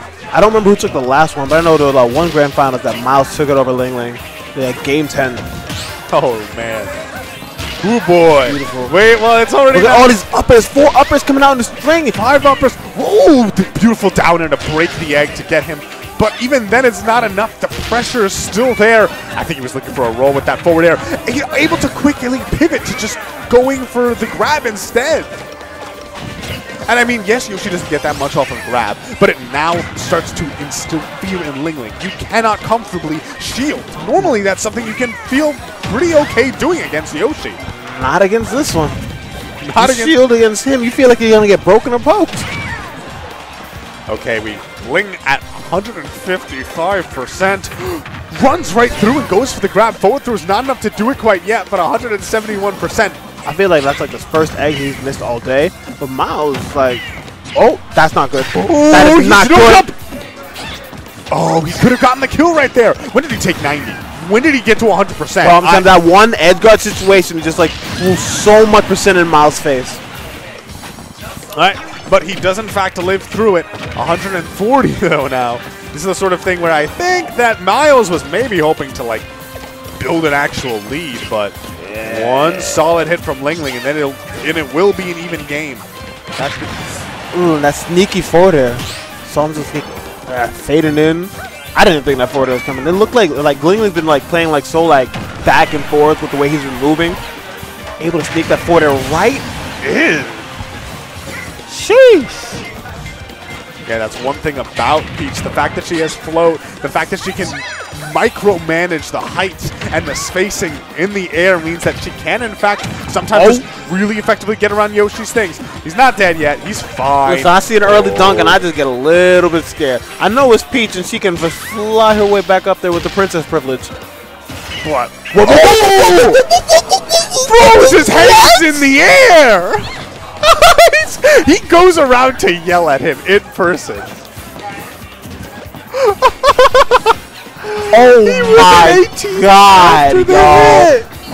I don't remember who took the last one, but I know there was like one grand finals that Myles took it over Ling Ling. Yeah, game 10. Oh man. Ooh boy. Beautiful. Wait, well it's already Look at all these uppers, four uppers coming out in the string. five uppers. Ooh, the beautiful down air to break the egg to get him. But even then, it's not enough. The pressure is still there. I think he was looking for a roll with that forward air. Able to quickly pivot to just going for the grab instead. And I mean, yes, Yoshi doesn't get that much off of grab, but it now starts to instill fear in Ling Ling. You cannot comfortably shield. Normally, that's something you can feel pretty okay doing against Yoshi. Not against this one. Not against shield against him, you feel like you're going to get broken or poked. Okay, we Ling at 155%. Runs right through and goes for the grab. Forward throw is not enough to do it quite yet, but 171%. I feel like that's like the first egg he's missed all day. But Myles, like, oh, that's not good. that Oh, he not good. up. Oh, he could have gotten the kill right there. When did he take 90? When did he get to 100%? Well, I- sometimes that one edge guard situation just like blew so much percent in Myles' face. All right, but he does in fact live through it. 140 though now. This is the sort of thing where I think that Myles was maybe hoping to like build an actual lead, but one solid hit from Ling Ling, and then it'll and it will be an even game. That's Ooh, that sneaky forward air. Just sneak, uh, fading in. I didn't think that forward air was coming. It looked like like Glingling's been like playing like so like back and forth with the way he's been moving. Able to sneak that forward air right in. Sheesh. yeah, that's one thing about Peach. The fact that she has float, the fact that she can micromanage the height and the spacing in the air means that she can, in fact, sometimes Oh. just really effectively get around Yoshi's things. He's not dead yet. He's fine. So I see an early dunk and I just get a little bit scared. I know it's Peach and she can just fly her way back up there with the princess privilege. What? Oh! Throws his hands in the air! He goes around to yell at him in person. Oh my god, After the y'all. hit.